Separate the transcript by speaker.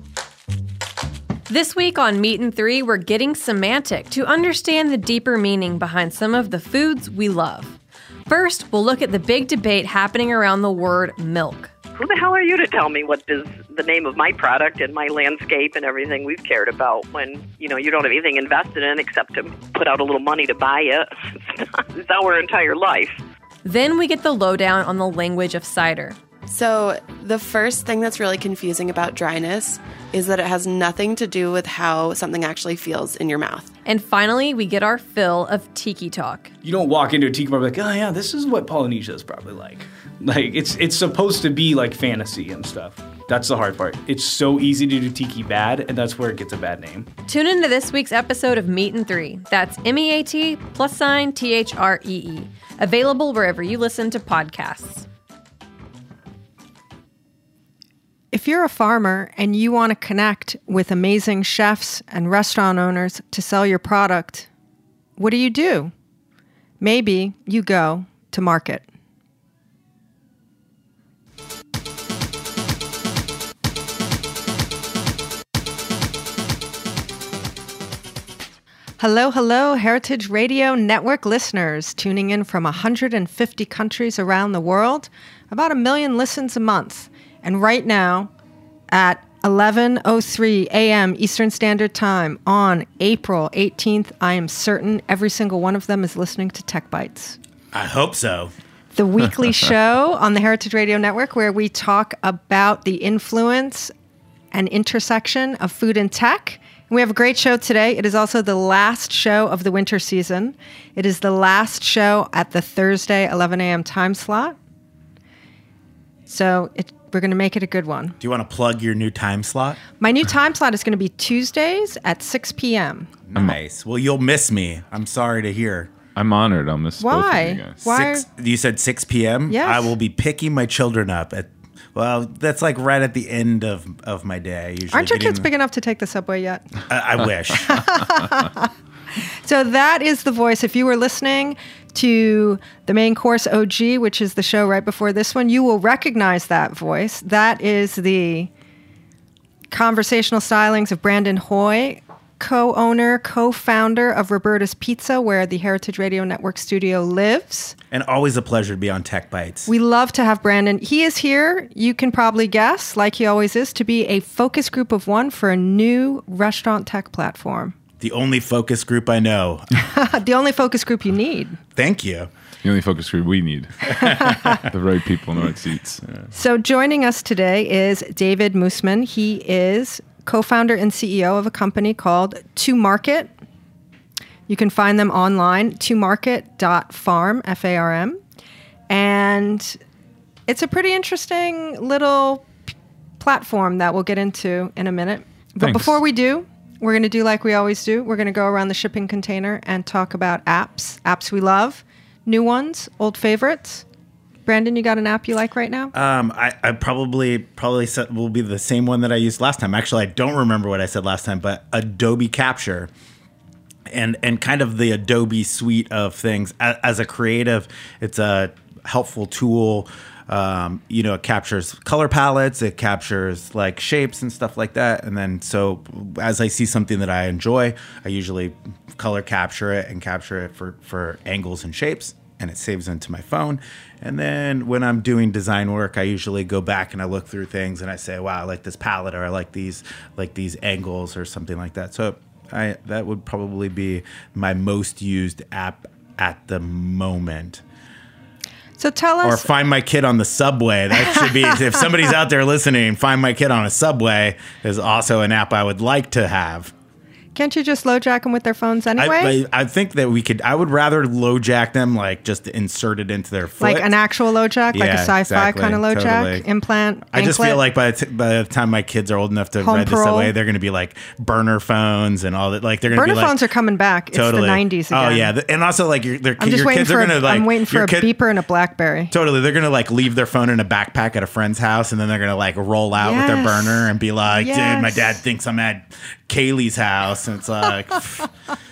Speaker 1: This week on Meat and Three, we're getting semantic to understand the deeper meaning behind some of the foods we love. First, we'll look at the big debate happening around the word milk.
Speaker 2: Who the hell are you to tell me what is the name of my product and my landscape and everything we've cared about when, you know, you don't have anything invested in except to put out a little money to buy it? It's not, our entire life.
Speaker 1: Then we get the lowdown on the language of cider.
Speaker 3: So, the first thing that's really confusing about dryness is that it has nothing to do with how something actually feels in your mouth.
Speaker 1: And finally, we get our fill of tiki talk.
Speaker 4: You don't walk into a tiki bar and be like, oh yeah, this is what Polynesia is probably like. Like it's it's supposed to be like fantasy and stuff. That's the hard part. It's so easy to do tiki bad, and that's where it gets a bad name.
Speaker 1: Tune into this week's episode of Meat and Three. That's M E A T plus sign T H R E E. Available wherever you listen to podcasts.
Speaker 5: If you're a farmer and you want to connect with amazing chefs and restaurant owners to sell your product, what do you do? Maybe you go to market. Hello, hello, Heritage Radio Network listeners tuning in from 150 countries around the world, about a million listens a month. And right now, at 11:03 a.m. Eastern Standard Time on April 18th, I am certain every single one of them is listening to Tech Bites,
Speaker 6: I hope so.
Speaker 5: the weekly show on the Heritage Radio Network where we talk about the influence and intersection of food and tech. We have a great show today. It is also the last show of the winter season. It is the last show at the Thursday 11 a.m. time slot. So it, we're going to make it a good one.
Speaker 6: Do you want to plug your new time slot?
Speaker 5: My new time slot is going to be Tuesdays at 6 p.m.
Speaker 6: Nice. Well, you'll miss me. I'm sorry to hear.
Speaker 7: I'm honored I'll miss both of
Speaker 5: Why?
Speaker 7: you guys.
Speaker 5: Why?
Speaker 6: Six, you said 6 p.m.?
Speaker 5: Yes.
Speaker 6: I will be picking my children up at, well, that's like right at the end of, of my day. Usually
Speaker 5: Aren't your kids big enough to take the subway yet?
Speaker 6: I, I wish.
Speaker 5: So that is the voice. If you were listening to the main course OG, which is the show right before this one, you will recognize that voice. That is the conversational stylings of Brandon Hoy, co owner, co founder of Roberta's Pizza, where the Heritage Radio Network studio lives.
Speaker 6: and always a pleasure to be on Tech Bites.
Speaker 5: We love to have Brandon. He is here, you can probably guess, like he always is, to be a focus group of one for a new restaurant tech platform.
Speaker 6: the only focus group I know.
Speaker 5: the only focus group you need.
Speaker 6: Thank you.
Speaker 7: The only focus group we need. the right people in the right seats.
Speaker 5: So, joining us today is David Moosman. He is co founder and CEO of a company called To Market. You can find them online, tomarket.farm, F A R M. And it's a pretty interesting little p- platform that we'll get into in a minute. But
Speaker 7: Thanks.
Speaker 5: before we do, we're going to do like we always do. We're going to go around the shipping container and talk about apps, apps we love, new ones, old favorites. Brandon, you got an app you like right now?
Speaker 6: Um, I, I probably probably said will be the same one that I used last time. Actually, I don't remember what I said last time, but Adobe Capture, and and kind of the Adobe suite of things. As, as a creative, it's a helpful tool. Um, you know, it captures color palettes, it captures like shapes and stuff like that. And then so as I see something that I enjoy, I usually color capture it and capture it for for angles and shapes and it saves into my phone. And then when I'm doing design work, I usually go back and I look through things and I say, "Wow, I like this palette or I like these like these angles or something like that." So I that would probably be my most used app at the moment.
Speaker 5: So tell us.
Speaker 6: Or find my kid on the subway. That should be if somebody's out there listening, find my kid on a subway is also an app I would like to have.
Speaker 5: Can't you just LoJack them with their phones anyway?
Speaker 6: I, I, I think that we could. I would rather LoJack them, like just insert it into their foot.
Speaker 5: like an actual LoJack, like a
Speaker 6: Yeah,
Speaker 5: sci-fi
Speaker 6: exactly,
Speaker 5: kind of low
Speaker 6: totally.
Speaker 5: implant.
Speaker 6: I just feel like by the, t- by the time my kids are old enough to
Speaker 5: Home
Speaker 6: ride the
Speaker 5: parole.
Speaker 6: subway, they're going to be like burner phones and all that. Like they're going to
Speaker 5: burner
Speaker 6: be like,
Speaker 5: phones are coming back. It's
Speaker 6: totally.
Speaker 5: the '90s again.
Speaker 6: Oh yeah, and also like your, their, your kids are going to like.
Speaker 5: I'm waiting for a
Speaker 6: kid-
Speaker 5: beeper and a BlackBerry.
Speaker 6: Totally, they're gonna like leave their phone in a backpack at a friend's house, and then they're gonna like roll out with their burner and be like, "Dude, my dad thinks I'm at Kaylee's house," and it's like,